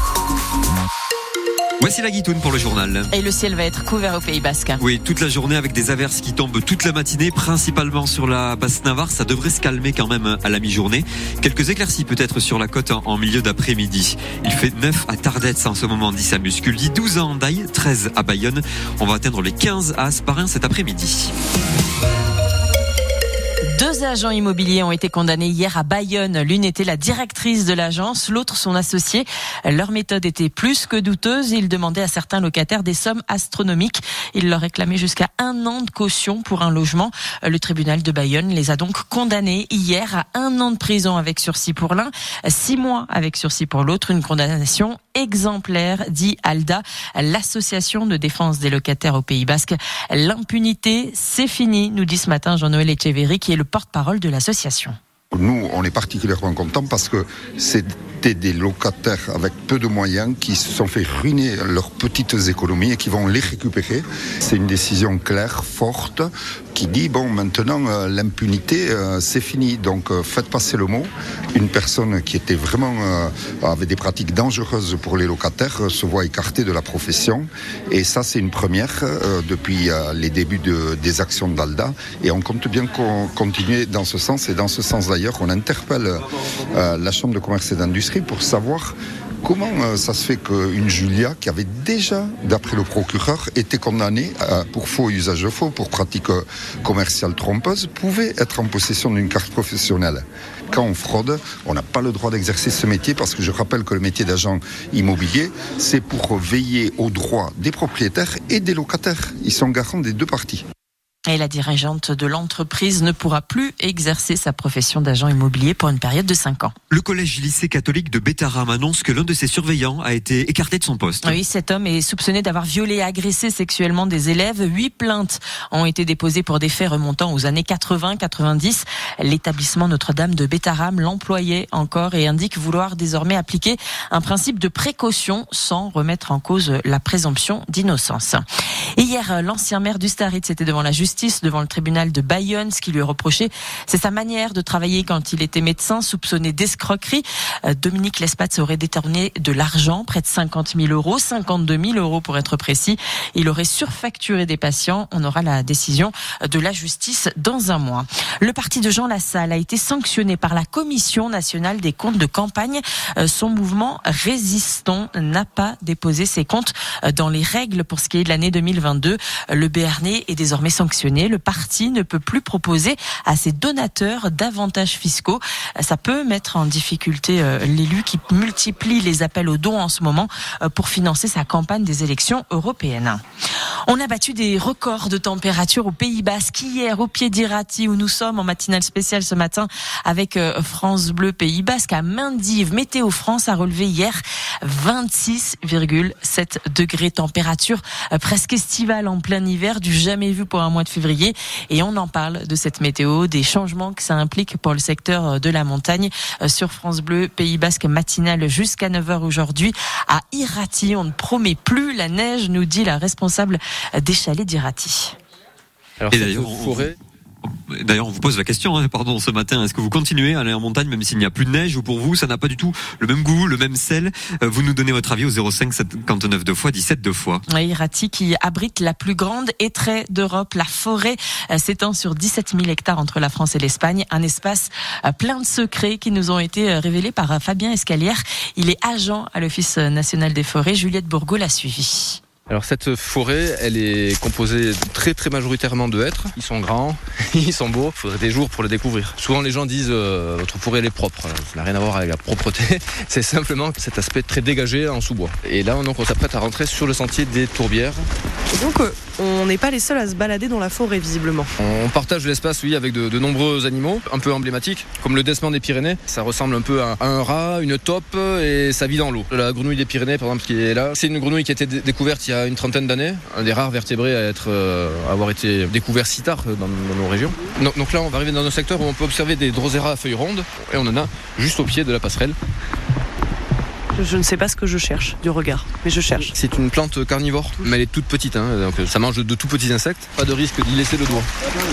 Voici la guitoune pour le journal. Et le ciel va être couvert au Pays Basque. Oui, toute la journée avec des averses qui tombent toute la matinée, principalement sur la basse Navarre. Ça devrait se calmer quand même à la mi-journée. Quelques éclaircies peut-être sur la côte en milieu d'après-midi. Il fait 9 à Tardette en ce moment, 10 à Musculdi, 12 à Andaille, 13 à Bayonne. On va atteindre les 15 à Asparin cet après-midi. Deux agents immobiliers ont été condamnés hier à Bayonne. L'une était la directrice de l'agence, l'autre son associé. Leur méthode était plus que douteuse. Ils demandaient à certains locataires des sommes astronomiques. Ils leur réclamaient jusqu'à un an de caution pour un logement. Le tribunal de Bayonne les a donc condamnés hier à un an de prison avec sursis pour l'un, six mois avec sursis pour l'autre. Une condamnation exemplaire, dit ALDA, l'association de défense des locataires au Pays Basque. L'impunité, c'est fini, nous dit ce matin Jean-Noël Echeverry, qui est le porte-parole de l'association. Nous, on est particulièrement contents parce que des locataires avec peu de moyens qui se sont fait ruiner leurs petites économies et qui vont les récupérer. C'est une décision claire, forte, qui dit bon, maintenant euh, l'impunité, euh, c'est fini. Donc euh, faites passer le mot. Une personne qui était vraiment avait des pratiques dangereuses pour les locataires se voit écartée de la profession. Et ça, c'est une première depuis les débuts de, des actions d'Alda. Et on compte bien continuer dans ce sens. Et dans ce sens d'ailleurs, on interpelle la Chambre de commerce et d'industrie pour savoir Comment euh, ça se fait qu'une Julia, qui avait déjà, d'après le procureur, été condamnée euh, pour faux usage de faux, pour pratique euh, commerciale trompeuse, pouvait être en possession d'une carte professionnelle Quand on fraude, on n'a pas le droit d'exercer ce métier parce que je rappelle que le métier d'agent immobilier, c'est pour veiller aux droits des propriétaires et des locataires. Ils sont garants des deux parties. Et la dirigeante de l'entreprise ne pourra plus exercer sa profession d'agent immobilier pour une période de 5 ans. Le collège lycée catholique de Bétaram annonce que l'un de ses surveillants a été écarté de son poste. Oui, cet homme est soupçonné d'avoir violé et agressé sexuellement des élèves. Huit plaintes ont été déposées pour des faits remontant aux années 80-90. L'établissement Notre-Dame de Bétaram l'employait encore et indique vouloir désormais appliquer un principe de précaution sans remettre en cause la présomption d'innocence. Hier, l'ancien maire du Staritz était devant la justice devant le tribunal de Bayonne. Ce qui lui est reproché, c'est sa manière de travailler quand il était médecin, soupçonné d'escroquerie. Euh, Dominique Lespatz aurait détourné de l'argent, près de 50 000 euros, 52 000 euros pour être précis. Il aurait surfacturé des patients. On aura la décision de la justice dans un mois. Le parti de Jean Lassalle a été sanctionné par la Commission nationale des comptes de campagne. Euh, son mouvement résistant n'a pas déposé ses comptes euh, dans les règles pour ce qui est de l'année 2022. Le Béarnais est désormais sanctionné le parti ne peut plus proposer à ses donateurs d'avantages fiscaux. Ça peut mettre en difficulté euh, l'élu qui multiplie les appels aux dons en ce moment euh, pour financer sa campagne des élections européennes. On a battu des records de température au Pays Basque hier au pied d'Irati où nous sommes en matinale spéciale ce matin avec euh, France Bleu Pays Basque à Maindive. Météo France a relevé hier 26,7 degrés température presque estivale en plein hiver du jamais vu pour un mois de février. Et on en parle de cette météo, des changements que ça implique pour le secteur de la montagne euh, sur France Bleu, Pays Basque matinale jusqu'à 9h aujourd'hui à Irati. On ne promet plus la neige, nous dit la responsable des chalets d'Irati. Alors, cette forêt, D'ailleurs, on vous pose la question, hein, pardon, ce matin. Est-ce que vous continuez à aller en montagne même s'il n'y a plus de neige ou pour vous, ça n'a pas du tout le même goût, le même sel? Euh, Vous nous donnez votre avis au 05 59 deux fois 17 deux fois. Oui, Rati qui abrite la plus grande étrait d'Europe. La forêt euh, s'étend sur 17 000 hectares entre la France et l'Espagne. Un espace euh, plein de secrets qui nous ont été révélés par Fabien Escalière. Il est agent à l'Office national des forêts. Juliette Bourgault l'a suivi. Alors cette forêt, elle est composée très très majoritairement de hêtres. Ils sont grands, ils sont beaux. Il faudrait des jours pour les découvrir. Souvent les gens disent euh, votre forêt elle est propre. Ça n'a rien à voir avec la propreté. C'est simplement cet aspect très dégagé en sous-bois. Et là donc, on s'apprête à rentrer sur le sentier des tourbières. Et donc euh, on n'est pas les seuls à se balader dans la forêt visiblement. On partage l'espace oui avec de, nombreux animaux un peu emblématiques comme le desman des Pyrénées. Ça ressemble un peu à, un rat, une taupe et ça vit dans l'eau. La grenouille des Pyrénées par exemple qui est là, c'est une grenouille qui a été découverte il y a une trentaine d'années, un des rares vertébrés à être, euh, avoir été découvert si tard dans, nos régions. Donc, là, on va arriver dans un secteur où on peut observer des drosera à feuilles rondes, et on en a juste au pied de la passerelle. Je ne sais pas ce que je cherche du regard, mais je cherche. C'est une plante carnivore, mais elle est toute petite, hein, donc ça mange de tout petits insectes. Pas de risque d'y laisser le doigt.